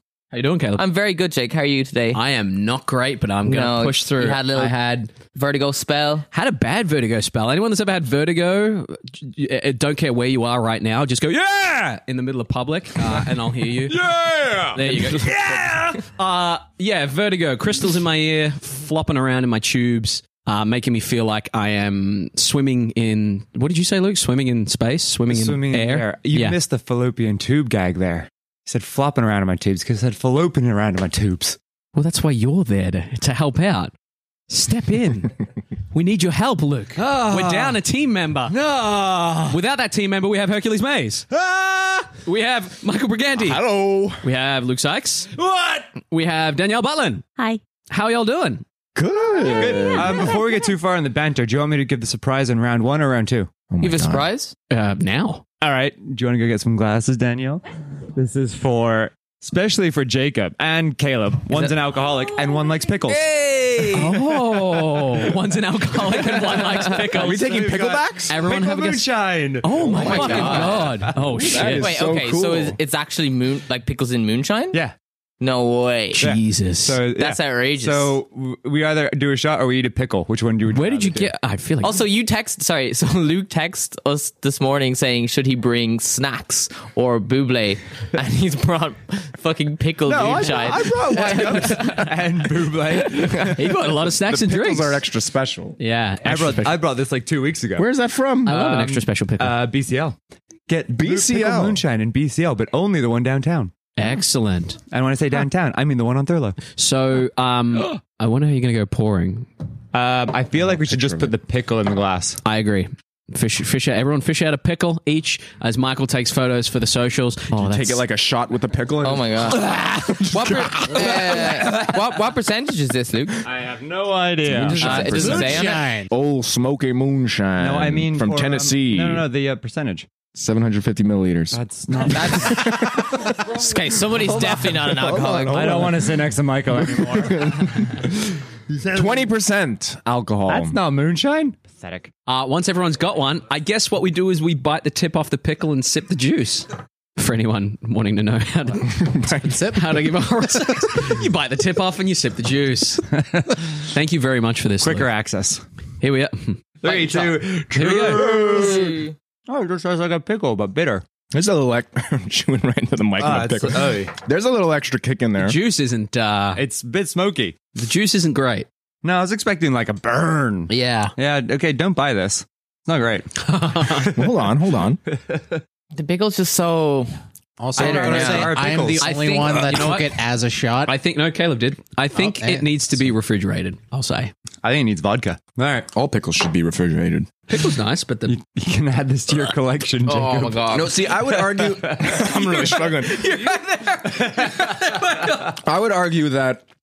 How you doing, Caleb? I'm very good, Jake. How are you today? I am not great, but I'm gonna No, push through. you had a little- I had Vertigo spell. had a bad vertigo spell. Anyone that's ever had vertigo, j- j- uh, don't care where you are right now, just go yeah in the middle of public, uh, and I'll hear you. Yeah. There you go. yeah. Uh, yeah, vertigo. Crystals in my ear, flopping around in my tubes, uh, making me feel like I am swimming in. What did you say, Luke? Swimming in space? Swimming, swimming in air? You yeah. missed the fallopian tube gag there. You said flopping around in my tubes because I said fallopian around in my tubes. well, that's why you're there to, to help out. Step in. we need your help, Luke. We're down a team member. No. Without that team member, we have Hercules Mays. We have Michael Briganti. Hello. We have Luke Sykes. What? We have Danielle Butlin. Hi. How y'all doing? Good. Uh, before we get too far in the banter, do you want me to give the surprise in round one or round two? Oh my You have a God. surprise? Uh, now. All right. Do you want to go get some glasses, Danielle? This is for especially for Jacob and Caleb. One's an alcoholic and one likes pickles. Oh, one's an alcoholic and one likes pickles. Are we taking picklebacks? Everyone Pickle have a guess. moonshine. Oh my, fucking god. Oh shit. is- Wait, so okay. cool. So is, it's actually moon, like pickles in moonshine? Yeah. No way. Jesus. So yeah. That's outrageous. So w- we either do a shot or we eat a pickle. Which one do we? Where did you do? get? I feel like also, you text. Sorry. So Luke texted us this morning saying, should he bring snacks or buble? And he's brought fucking pickled moonshine. brought and buble. he got a lot of snacks and drinks. extra special. yeah, I extra brought special. I brought this like two weeks ago. Where's that from? I love an um, extra special pickle. uh, BCL? Get blue BCL. pickle moonshine in BCL, but only the one downtown. Excellent. And when I say downtown, I mean the one on Thurlow. So, um, I wonder how you're gonna go pouring. Um, I feel like we should just put the pickle in the glass. I agree. Fish, fish out. Everyone, fish out a pickle each as Michael takes photos for the socials. Oh, Take it like a shot with a pickle. in Oh it? my god! what, per- uh, what what percentage is this, Luke? I have no idea. Uh, it doesn't say on it. Old smoky moonshine. no, I mean from for, um, Tennessee. no, Uh, no, no, the uh, percentage. 750 milliliters. That's not. Okay, somebody's definitely not an alcoholic. I don't want to sit next to Michael anymore. 20% alcohol. That's not moonshine. Pathetic. Uh, once everyone's got one, I guess what we do is we bite the tip off the pickle and sip the juice. For anyone wanting to know how to sip, how to give a you bite the tip off and you sip the juice. Thank you very much for this. Quicker Luke. access. Here we are. Three, two, Here we go. Oh, it just tastes like a pickle, but bitter. There's a little. Ec- I'm chewing right into the mic. with Ah, a it's- pickle. oh. There's a little extra kick in there. Juice isn't uh, It's a bit smoky. the juice isn't great. No, I was expecting like a burn. Yeah. Yeah, okay, don't buy this. It's not great. Well, hold on, hold on. the Biggle's just so. Also, I I'm don't gonna know. say Are I'm the pickles- I only think- one that you know took what? it as a shot. I think no, Caleb did. Oh, I think Okay. it needs to be refrigerated. I'll say I think it needs vodka. All right. All pickles should be refrigerated. pickles nice, but the You, you can add this to your collection, Jacob. oh my god, No, see, I would argue. I'm really struggling. I would argue that